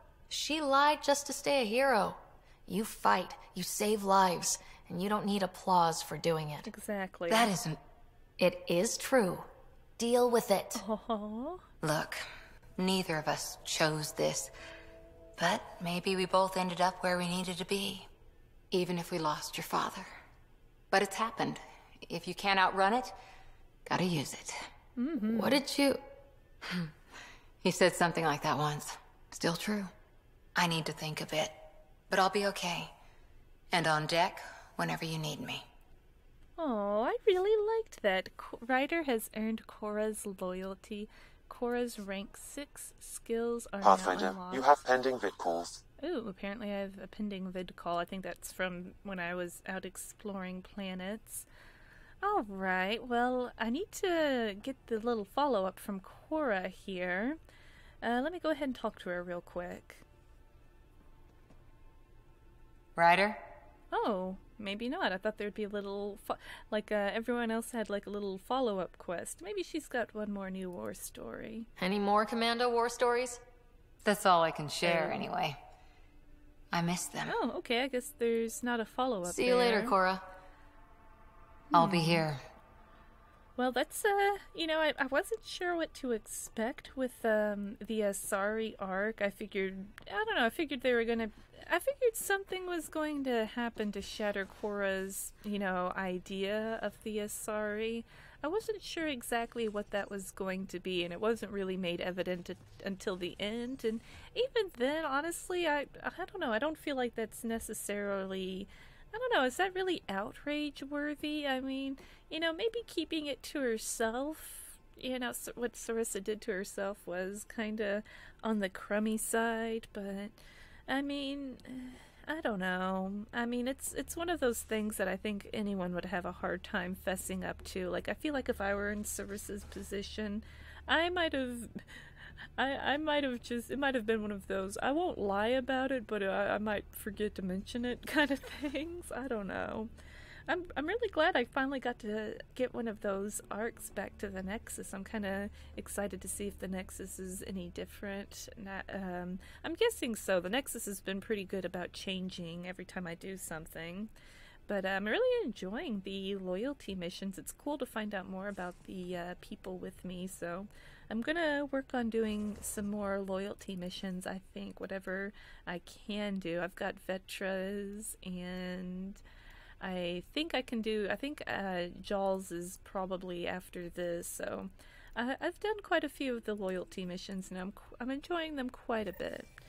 She lied just to stay a hero. You fight, you save lives, and you don't need applause for doing it. Exactly. That isn't. It is true. Deal with it. Aww. Look, neither of us chose this. But maybe we both ended up where we needed to be. Even if we lost your father. But it's happened. If you can't outrun it, gotta use it. Mm-hmm. What did you. He said something like that once. Still true. I need to think a bit. But I'll be okay. And on deck whenever you need me. Oh, I really liked that. Co- Ryder has earned Cora's loyalty. Cora's rank 6 skills are now Pathfinder, unlocked. you have pending vid calls. Ooh, apparently I have a pending vid call. I think that's from when I was out exploring planets. Alright, well, I need to get the little follow up from Cora here. Uh, let me go ahead and talk to her real quick. Ryder? Oh, maybe not. I thought there'd be a little, like uh, everyone else had, like a little follow up quest. Maybe she's got one more new war story. Any more Commando war stories? That's all I can share, anyway. I miss them. Oh, okay. I guess there's not a follow up. See you later, Cora. I'll be here. Well, that's uh, you know, I, I wasn't sure what to expect with um the Asari ark. I figured, I don't know, I figured they were gonna, I figured something was going to happen to shatter Cora's, you know, idea of the Asari. I wasn't sure exactly what that was going to be, and it wasn't really made evident until the end. And even then, honestly, I, I don't know. I don't feel like that's necessarily. I don't know. Is that really outrage worthy? I mean, you know, maybe keeping it to herself. You know, what Sarissa did to herself was kind of on the crummy side, but I mean, eh. I don't know. I mean, it's it's one of those things that I think anyone would have a hard time fessing up to. Like, I feel like if I were in Sarissa's position, I might have. I, I might have just it might have been one of those I won't lie about it but I, I might forget to mention it kind of things I don't know I'm I'm really glad I finally got to get one of those arks back to the Nexus I'm kind of excited to see if the Nexus is any different um, I'm guessing so the Nexus has been pretty good about changing every time I do something but I'm really enjoying the loyalty missions. It's cool to find out more about the uh, people with me, so I'm gonna work on doing some more loyalty missions. I think whatever I can do. I've got Vetras and I think I can do. I think uh, Jaal's is probably after this, so uh, I've done quite a few of the loyalty missions, and I'm I'm enjoying them quite a bit.